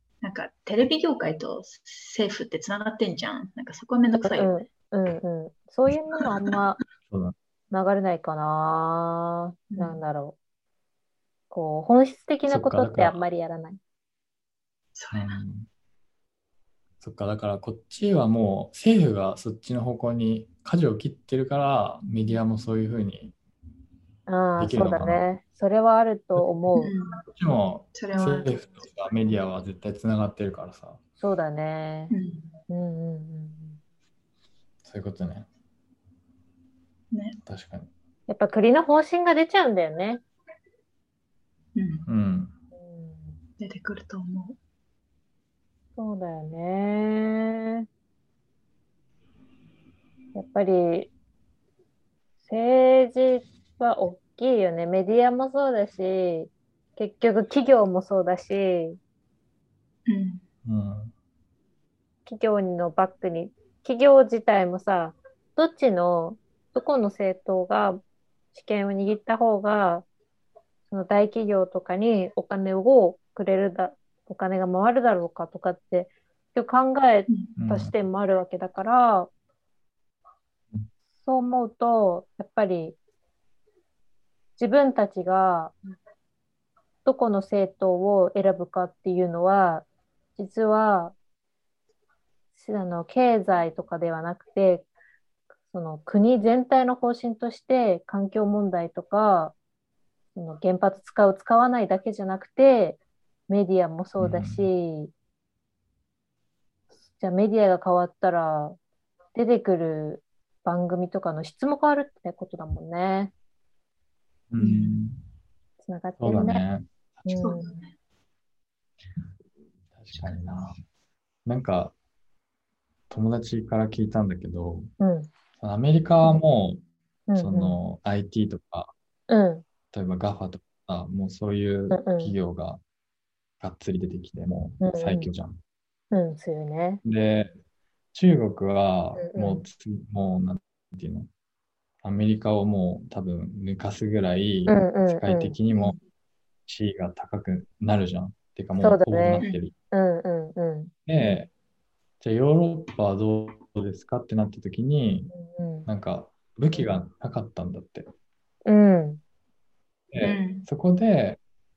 なんかテレビ業界と政府ってつながってんじゃん。なんかそこはめんどくさいよね。うんうんうん。そういうのはあんまそうだ流れないかな。うんなんだろう。こう、本質的なことそっかってあんまりやらない。そうれんそっか、だからこっちはもう政府がそっちの方向に舵を切ってるから、メディアもそういうふうに、ああ、できそるうのだかなね。それはあると思うう。んこっちもそれは、う政府とかメディアは絶対つながってるからさ、そうだね。ん、うんうんうん。そういうことね。ね確かに。やっぱ国の方針が出ちゃうんだよね。うん、うん。うん、出てくると思そうだよね。やっぱり政治は大きいよね。メディアもそうだし、結局企業もそうだし、う。うん、うん。企業のバックに、企業自体もさ、どっちの、どこの政党が主権を握った方が、その大企業とかにお金をくれるだ、お金が回るだろうかとかって、考えうんと視点もあるわけだから、うんそう思うと、やっぱり自分たちがどこの政党を選ぶかっていうのは、実は、しあの経済とかではなくて、その国全体の方針として環境問題とか、その原発使う、使わないだけじゃなくて、メディアもそうだし、うじゃあメディアが変わったら、出てくる番組とかの質も変わるってことだもんね。うん。つながってそうだるね。ね。うんそうだね。確かにな。なんか、友達から聞いたんだけど、うん。そのアメリカはもうんう、その IT とか、うん。うん例えば GAFA とか、もうそういううんうん企業ががっつり出てきて、もう最強じゃん。うん、そうよね。で、中国はうんうんもうつ、もうなんていうの、アメリカをもう多分抜かすぐらい、うんうんうん世界的にも地位が高くなるじゃん。てかもうそうだねほぼなってる。うんうんうん。で、じゃあヨーロッパはどうですかってなった時に、うんなんか武器がなかったんだって。うん。うんうで、ん、そこで